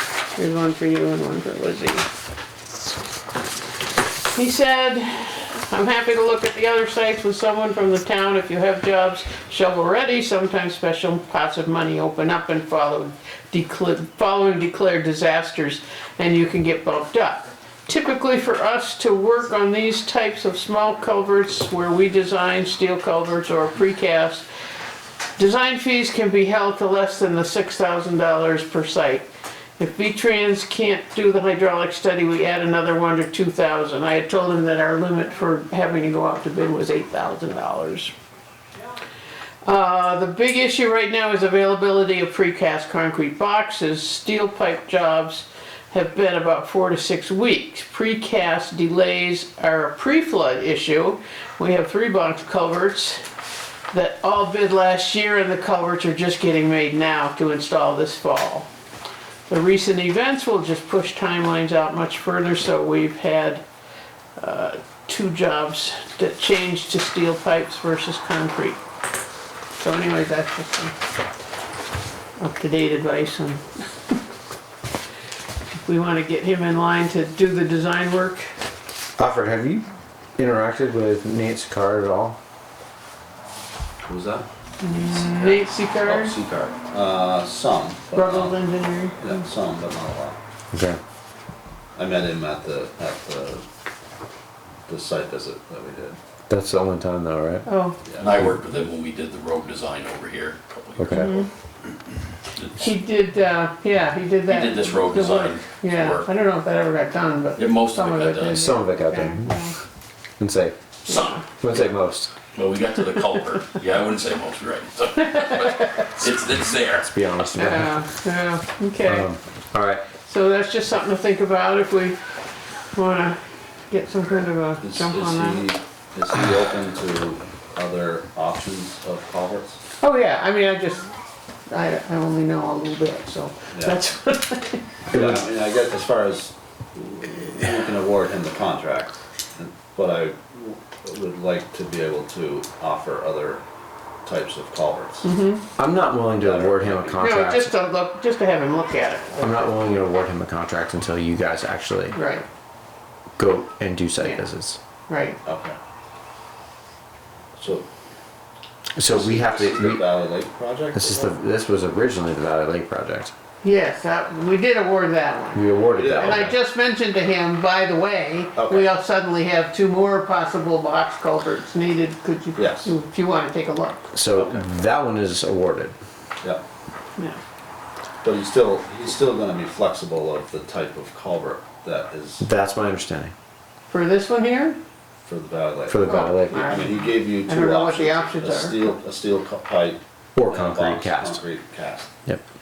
Here's one for you and one for Lizzie. He said, I'm happy to look at the other sites with someone from the town if you have jobs shovel-ready. Sometimes special pots of money open up and follow, decla- following declared disasters, and you can get bumped up. Typically for us to work on these types of small culverts where we design steel culverts or precast, Design fees can be held to less than the six thousand dollars per site. If V-Trans can't do the hydraulic study, we add another one to two thousand. I had told him that our limit for having to go out to bid was eight thousand dollars. Uh, the big issue right now is availability of precast concrete boxes. Steel pipe jobs have been about four to six weeks. Precast delays are a pre-flood issue. We have three box culverts that all bid last year and the culverts are just getting made now to install this fall. The recent events will just push timelines out much further, so we've had uh, two jobs that changed to steel pipes versus concrete. So anyway, that's just some up-to-date advice on if we want to get him in line to do the design work. Alfred, have you interacted with Nate Card at all? Who's that? Nancy Carr, Oh, Seacard. Uh, some. but not- Rubble Engineering. Yeah, some, but not a lot. Okay. I met him at the, at the, the site visit that we did. That's the only time though, right? Oh, And I worked with him when we did the road design over here a couple of years. Okay. ago. He did, uh, yeah, he did that. did this road the design work. Yeah, work. I don't know if that ever got done, but. Yeah, most of some it got done. did. Some of it got Okay, done. yeah. Wouldn't say. Some, Wouldn't say most. well, we got to the culvert. Yeah, I wouldn't say most, right. So, It's, it's there. Be honest about Yeah, yeah, it. okay. Um, all right. So that's just something to think about if we wanna get some kind of a Is, is jump on he, that. is he open to other options of culverts? Oh, yeah, I mean, I just, I, I only know a little bit, so Yeah. that's, what- It Yeah, would- I mean, I guess as far as we can award him the contract, but I would like to be able to offer other types of culverts. Mm-hmm. I'm not willing to award him a no, contract. just to look, just to have him look at it, I'm not willing to award him a contract until you guys actually right, go and do site Yeah. visits. right. Okay. So So we have This is the to. We, Valley Lake project? this is the. This was originally the Valley Lake project. Yes, that, we did award that one. We awarded Yeah. that. And one. I just mentioned to him, by the way, we Okay. all suddenly have two more possible box culverts needed, could you, Yes. if you wanna take a look? So Okay. that one is awarded. Yeah, Yeah. but he's still, he's still gonna be flexible of the type of culvert that is That's my understanding For this one here? for the Valley Lake. for the Valley Lake Oh, all I right. mean, he gave you two I options. don't know what the options A are. steel, a steel cu- pipe. or and a concrete box cast. Concrete cast. Yep.